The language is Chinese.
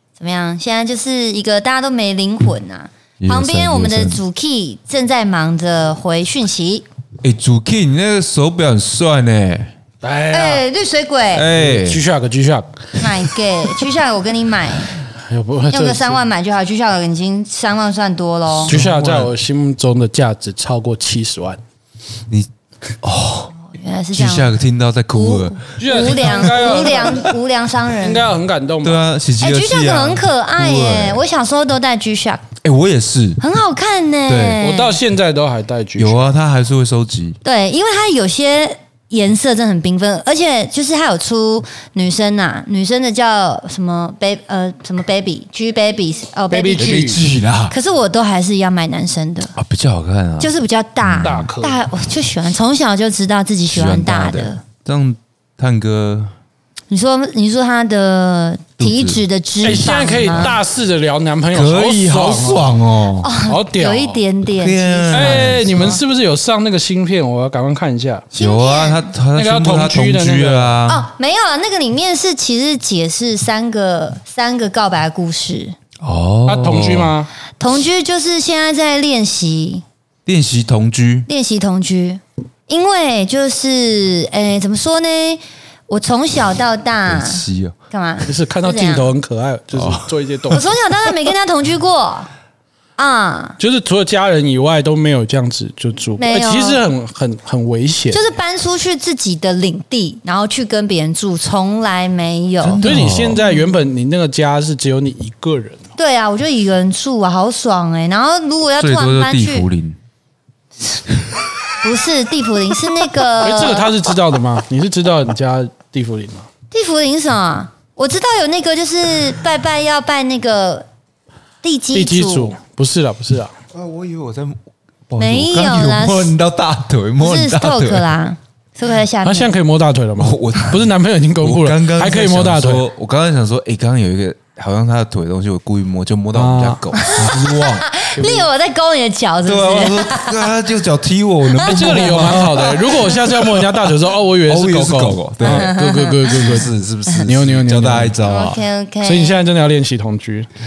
怎么样？现在就是一个大家都没灵魂啊。也有旁边我们声的音也有主 key 正在忙着回讯息。哎，主 K，你那个手表很帅呢，哎呀，哎，绿水鬼哎， G Shock G Shock，买给 G Shock，我跟你 买，哎呦不，用个三万买就好。G Shock 已经三万算多喽。 G Shock 在我心目中的价值超过七十万。你原来是这巨样，下听到在哭了，无良无良无良商应人。该很感动对吧？啊，喜极哎而，G 泣 Shock 啊，很可爱哭耶哎，我小时候都戴 G Shock，哎，我也是，很好看呢。对我到现在都还带 G 有 Shock，啊，他还是会收集，对，因为它有些颜色真的很缤纷，而且就是它有出女生呐、女生的叫什么 baby 呃什么 baby G babies 哦哎 Baby G baby G，记啦，可是我都还是要买男生的，啊，比较好看啊，就是比较大大颗大，我就喜欢从小就知道自己喜欢大的。，这样探哥你说你说他的体肚子脂的脂肪啊哎，现在可以吗大肆的聊男朋友，可以，好好哦，爽哦，好屌，有一。点点。对啊哎，你们是不是有上那个芯片？我要赶快看一下。芯片有啊，他他那个要宣布他同同居的那居个了啊，哦，没有啊，那个里面是其实解释三个三个告白故事。哦，他同居？吗？同居就是现在在练习，练习同居，练习同居，因为就是诶，怎么说呢？我从小到大练习哦，干嘛？不是，看到是这样镜头很可爱，就是啊做一些动我作，从小到大没跟他同居过啊，就是除了家人以外都没有这样子就住过。没哎有其实很很很危险就。是搬出去自己的领地，然后去跟别人住，从来没有真。的所以你现在原本你那个家是只有你一个人哦，对啊，我就一个人住啊，好爽哎、然后如果要突最多然就搬地去茯，苓。不是地府林，是那个 哎，这个他是知道的 吗？你是知道你家地府林吗？地府林什么？我知道有那个就是拜拜要拜那个地基地基主主不是啦，不是啦，啊，我以为我在，不好意思没有啦我刚以为摸你到大腿，不摸是你大腿 Stoke。啦，Stoke 在下他面。现在可以摸大腿了 吗？ 我不是男朋友已经公布我了，刚刚还可以在想摸大腿。说我刚刚想说，哎，刚刚有一个好像他的腿的东西，我故意摸，就摸到我们家啊狗，失望。那个我在勾你的脚，是不 对啊，我是？说他就脚踢我，我能 哎，不这个理由蛮好的、如果我下次要摸人家大腿说，哦，我以为哦哦我是以为狗是狗，狗狗对嗯狗狗狗 狗是狗不。是？是不是？牛牛牛教大家一招啊！ OK OK，所以你现在真的要练习同居？